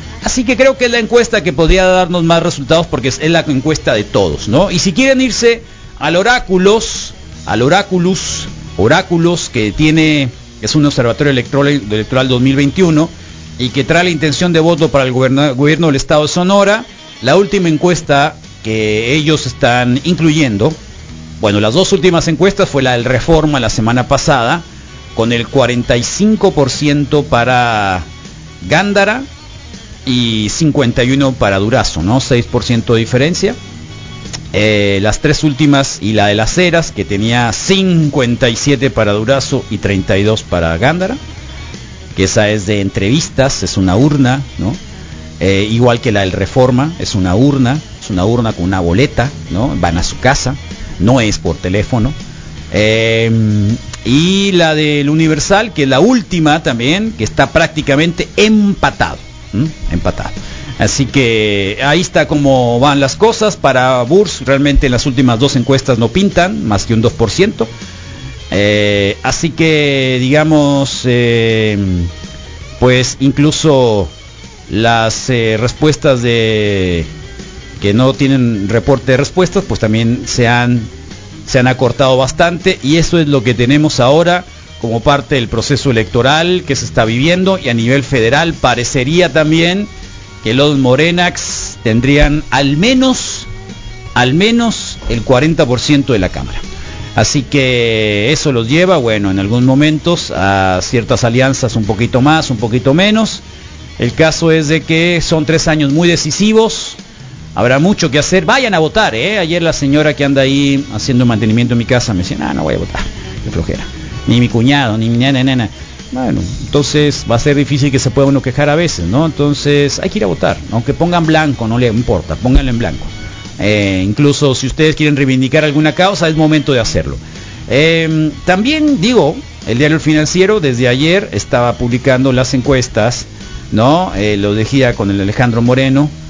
Así que creo que es la encuesta que podría darnos más resultados porque es la encuesta de todos, ¿no? Y si quieren irse al oráculos, al oráculos, oráculos que tiene, es un observatorio electoral, electoral 2021 y que trae la intención de voto para el gobierno, gobierno del estado de Sonora, la última encuesta que ellos están incluyendo, bueno, las dos últimas encuestas fue la del Reforma la semana pasada, con el 45% para Gándara, y 51 para Durazo, ¿no? 6% de diferencia. Eh, las tres últimas y la de las Heras, que tenía 57 para Durazo y 32 para Gándara, que esa es de entrevistas, es una urna, ¿no? Eh, igual que la del Reforma, es una urna, es una urna con una boleta, ¿no? Van a su casa, no es por teléfono. Eh, y la del Universal, que es la última también, que está prácticamente empatado. ¿Mm? empatado. Así que ahí está como van las cosas. Para Burs realmente en las últimas dos encuestas no pintan más que un 2%. Eh, así que digamos, eh, pues incluso las eh, respuestas de que no tienen reporte de respuestas, pues también se han, se han acortado bastante y eso es lo que tenemos ahora como parte del proceso electoral que se está viviendo y a nivel federal parecería también que los Morenax tendrían al menos, al menos el 40% de la Cámara. Así que eso los lleva, bueno, en algunos momentos a ciertas alianzas un poquito más, un poquito menos. El caso es de que son tres años muy decisivos. Habrá mucho que hacer. Vayan a votar, ¿eh? Ayer la señora que anda ahí haciendo mantenimiento en mi casa me decía, ah, no voy a votar. Qué flojera ni mi cuñado, ni mi nana, nana. Bueno, entonces va a ser difícil que se pueda uno quejar a veces, ¿no? Entonces hay que ir a votar, aunque pongan blanco, no le importa, pónganlo en blanco. Eh, incluso si ustedes quieren reivindicar alguna causa, es momento de hacerlo. Eh, también digo, el diario El Financiero desde ayer estaba publicando las encuestas ¿no? Eh, lo decía con el Alejandro Moreno,